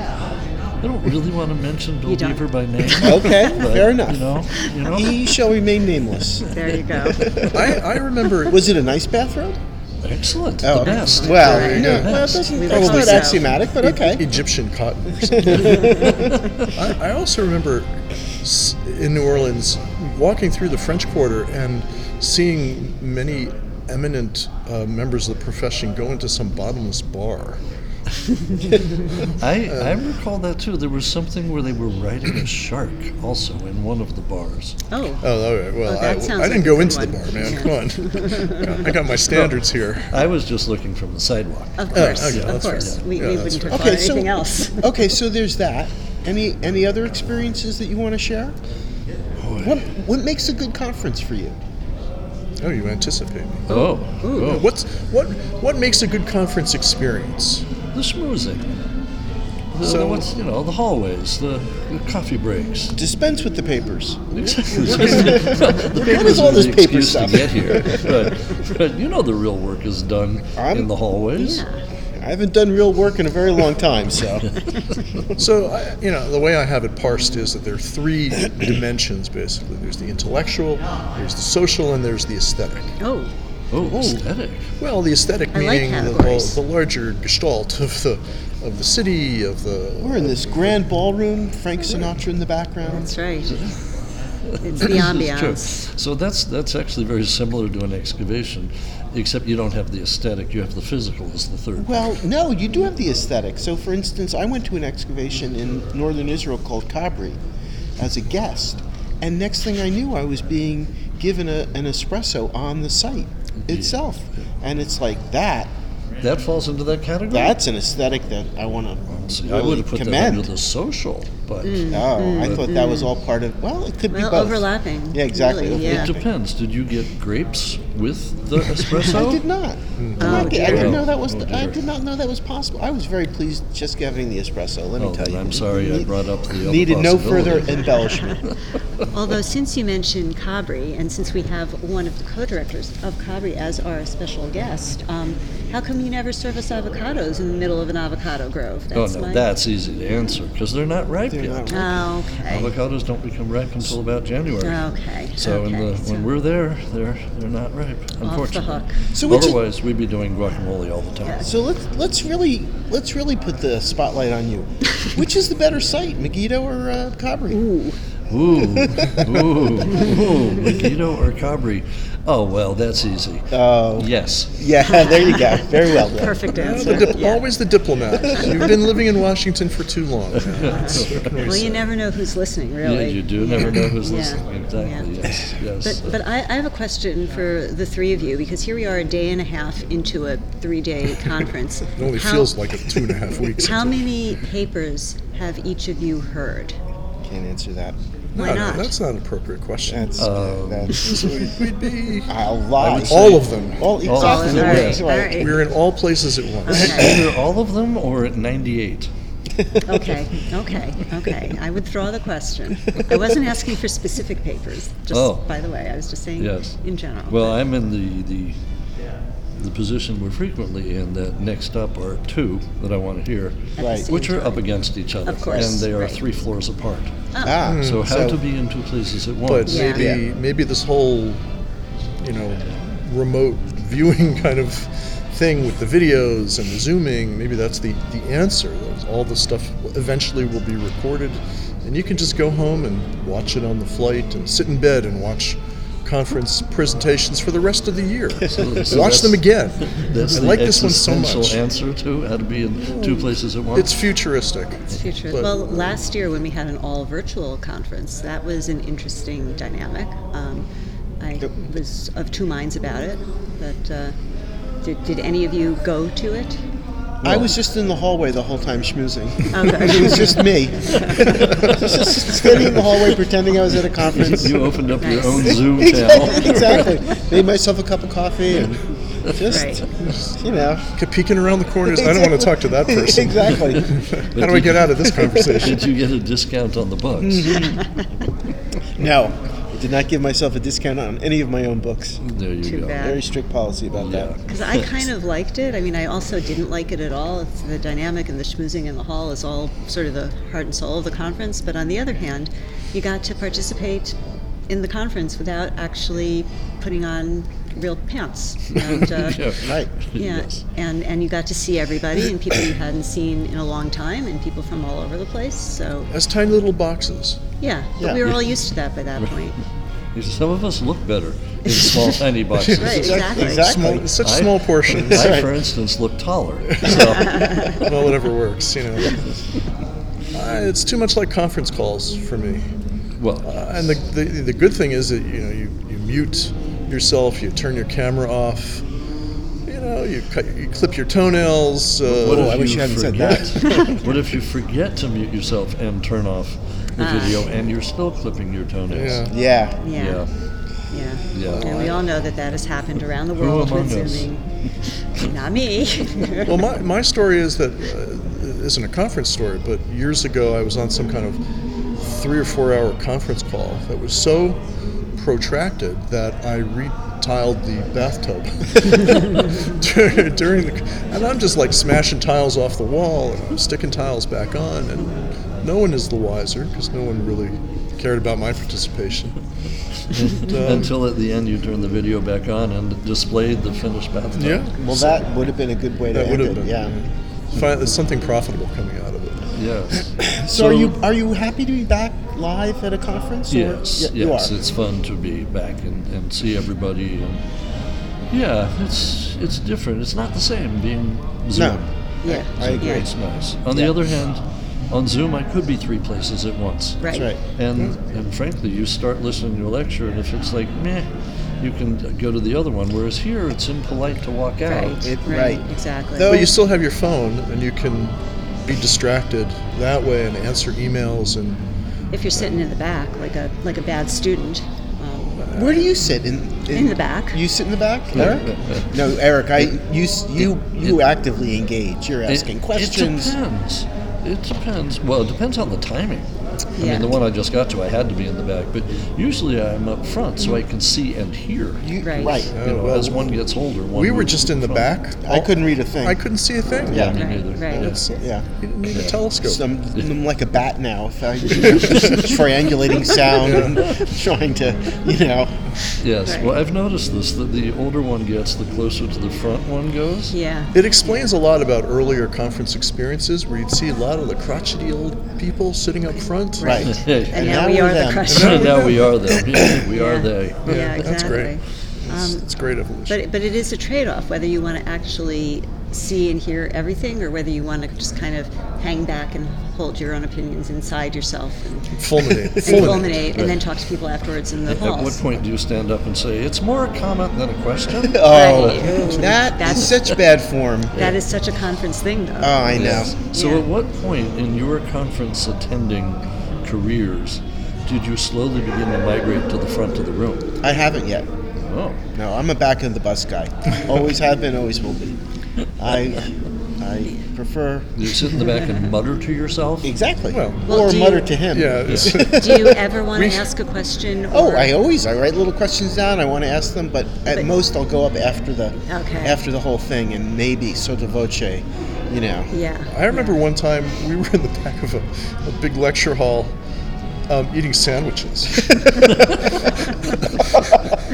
I don't really want to mention Bill You don't. Deaver by name. Okay, but, Oh, fair enough. You know, you know. He shall remain nameless. There you go. I, I remember Was it a nice bathrobe? Excellent. Oh, the best. Well, Right. no, Yeah. well, it doesn't, We that's would not hope so. axiomatic, but okay. Egyptian cotton. Or something. I, I also remember s- in New Orleans walking through the French Quarter and seeing many eminent uh, members of the profession go into some bottomless bar. uh, I, I recall that too. There was something where they were riding a shark also in one of the bars. Oh, Oh, all right. Well, Oh, that I, sounds I like didn't a go good into the one. bar, man. Yeah. Come on. I got my standards here. I was just looking from the sidewalk. of course, okay, of that's course. right. We, Yeah, we that's wouldn't right. have Okay, thought so- anything else. Okay, so there's that. Any any other experiences that you want to share? What what makes a good conference for you? Oh, you anticipate me. Oh, oh. What's what? What makes a good conference experience? the schmoozing. The, the So- what's, you know, the hallways, the, the coffee breaks. Dispense with the papers. is the papers all are this the paper excuse to stuff? get here. But, but you know the real work is done I'm- in the hallways. Yeah. I haven't done real work in a very long time, so So, I, you know, the way I have it parsed is that there are three dimensions basically. There's the intellectual, there's the social, and there's the aesthetic. Oh, Oh, aesthetic. Well, the aesthetic I like meaning the, the, categories. the larger gestalt of the of the city of the. we're in this grand ballroom, Frank Sinatra in the background. that's right. It's the ambiance. True. So that's that's actually very similar to an excavation, except you don't have the aesthetic. You have the physical as the third. Well, no, you do have the aesthetic. So for instance, I went to an excavation in northern Israel called Kabri as a guest, and next thing I knew I was being given a, an espresso on the site itself. And it's like that that falls into that category. That's an aesthetic that I want to See, really I would have put commend. that under the social, but Mm, oh, I thought that was all part of. Well, it could be Well, both. overlapping. Yeah, exactly. really, it yeah. depends. Did you get grapes with the espresso? I did not. Oh, I, did, I didn't dear. know that was. Oh, I dear. did not know that was possible. I was very pleased just getting the espresso. Let me Oh, tell then you. I'm sorry I brought up the other Needed no further possibility. embellishment. Although, since you mentioned Cabri, and since we have one of the co-directors of Cabri as our special guest, um, how come you never serve us avocados in the middle of an avocado grove? Oh That's no, my- that's easy to answer because they're not ripe They're yet. not right. Oh, okay. Avocados don't become ripe until about January. Okay. So Oh, okay. in the, so when we're there, they're they're not ripe, off the unfortunately. hook. So which is- Otherwise, we'd be doing guacamole all the time. Yeah. So let's let's really let's really put the spotlight on you. Which is the better site, Megiddo or uh, Cabri? Ooh, ooh, ooh, Megiddo or Cabri? Oh well, that's easy. Oh, yes. yeah. There you go. Very well done. Perfect answer. The dip- yeah. Always the diplomat. You've been living in Washington for too long. man. That's- what can we Well, say? you never know who's listening, really. Yeah, you do never know who's Yeah. listening. Exactly. Yeah. Yes. Yes. But, but I, I have a question for the three of you because here we are a day and a half into a three day conference. It only How- feels like it's two and a half weeks. How many papers have each of you heard? Can't answer that. Why No, no, not? That's not an appropriate question. That's, Um. that's We'd, we'd be a lot. all of them. All exactly. them, the all right, words, all right. right. We're in all places at once. Either all of them or at 98. Okay, okay, okay. I would throw the question. I wasn't asking for specific papers, just Oh. by the way. I was just saying Yes. in general. Well, I'm in the the the position we're frequently in that next up are two that I want to hear, Right. same which are time. up against each other. Of course, And they are right. three floors apart. Ah, So how to be in two places at Hmm, But once. Yeah. maybe maybe this whole you know remote viewing kind of thing with the videos and the zooming, maybe that's the the answer. That all the stuff eventually will be recorded, and you can just go home and watch it on the flight and sit in bed and watch conference presentations for the rest of the year. So watch that's- them again. That's I the like this one so existential much. Oh. answer to how to be in two places at once. It's futuristic. Future. But- well, last year when we had an all virtual conference, that was an interesting dynamic. Um, I was of two minds about it, but uh, did, did any of you go to it? Hmm. I was just in the hallway the whole time schmoozing. Oh, It good. was just me, just standing in the hallway pretending I was at a conference. you opened up your Nice. own Zoom exactly, channel. exactly. Made myself a cup of coffee and just, Right. just, you know. Keep peeking around the corners. I don't want to talk to that person. exactly. How do I get out of this Mm-hmm. conversation? Did you get a discount on the books? No, I did not give myself a discount on any of my own books. There you Too go. bad. Very strict policy about that. Because I kind of liked it. I mean, I also didn't like it at all. It's the dynamic and the schmoozing in the hall is all sort of the heart and soul of the conference. But on the other hand, you got to participate in the conference without actually putting on real pants. And, uh, Yeah. Right. Yeah, Yes. and and you got to see everybody and people you hadn't seen in a long time and people from all over the place. So As tiny little boxes. yeah, but Yeah. we were all used to that by that point. He said, Some of us look better in small, tiny boxes. Right, exactly. Exactly. Small, such I- small portions. I, for instance, look taller. So, well, whatever works, you know. Uh, it's too much like conference calls for me. well, Uh, and the, the the good thing is that you know you, you mute yourself, you turn your camera off, you know you cut you clip your toenails. what Uh, if I wish you hadn't said forget, that. what if you forget to mute yourself and turn off the Uh. video and you're still clipping your toenails? yeah. Yeah. Yeah, Yeah. yeah, Yeah. And we all know that that has happened around the world with among us? zooming. Not me. Well, my, my story is that uh, it isn't a conference story, but years ago I was on some kind of three or four hour conference call that was so protracted that I retiled the bathtub Dur- during the. And I'm just like smashing tiles off the wall and I'm sticking tiles back on, and no one is the wiser because no one really cared about my participation. And, um, Until at the end you turn the video back on and displayed the finished bathtub. yeah, Well, that would have been a good way to that would end have it. been. Yeah. Fi- there's something profitable coming out of it. Yes. So, are you are you happy to be back live at a conference? or- Yes, Yeah, you yes, are. it's fun to be back and, and see everybody. And yeah, it's it's different. It's not the same being Zoom. No. yeah, I agree. yeah. It's nice. On the Yeah. other hand, on Zoom I could be three places at once. That's Right. right. And and frankly, you start listening to a lecture, and if it's like meh, you can go to the other one. Whereas here, it's impolite to walk out. Right. It- right. right. Exactly. Though- But you still have your phone, and you can be distracted that way and answer emails. And if you're sitting in the back like a like a bad student. Um, Where do you sit in, In the back. You sit in the back, Eric? no, Eric. I you s- you you actively engage. You're It- asking questions. It depends. It depends. Well, it depends on the timing. I Yeah. mean, the one I just got to, I had to be in the back, but usually I'm up front so I can see and hear. You- Right. You know, Oh, well, as one gets older, one we were moves just to in the front. back. I couldn't read a thing. I couldn't see a thing. Yeah. Me Right, neither. right. It's, you Yeah. didn't need a telescope. So I'm, I'm like a bat now. If I triangulating sound and trying to, you know, Yes. Right. Well, I've noticed this that the older one gets, the closer to the front one goes. yeah. it explains a lot about earlier conference experiences where you'd see a lot of the crotchety old people sitting up front. right. And, And now, now we we're are them. the crush. So now we are them. Yeah, we are they. Yeah, Yeah, exactly. that's great. It's, Um, it's great evolution. But but it is a trade-off whether you want to actually see and hear everything, or whether you want to just kind of hang back and hold your own opinions inside yourself and, Fulminate. and Fulminate. culminate, and then talk to people afterwards in the At what halls. point do you stand up and say it's more a comment than a question? Oh, Right. Ooh, that that's- is such bad form. That is such a conference thing, though. Oh, I know. So, Yeah. at what point in your conference attending careers did you slowly begin to migrate to the front of the room? I haven't yet. Oh, No, I'm a back of the bus guy. Always have been. Always will be. I I prefer You sit in the back and mutter to yourself. exactly, Well, Well, or do mutter you- to him. Yeah, it's, Do you ever want We- to ask a question? Oh, or- I always I write little questions down. I want to ask them, but at But- most I'll go up after the Okay. after the whole thing and maybe sotto voce, you know. Yeah. I remember one time we were in the back of a, a big lecture hall um, eating sandwiches.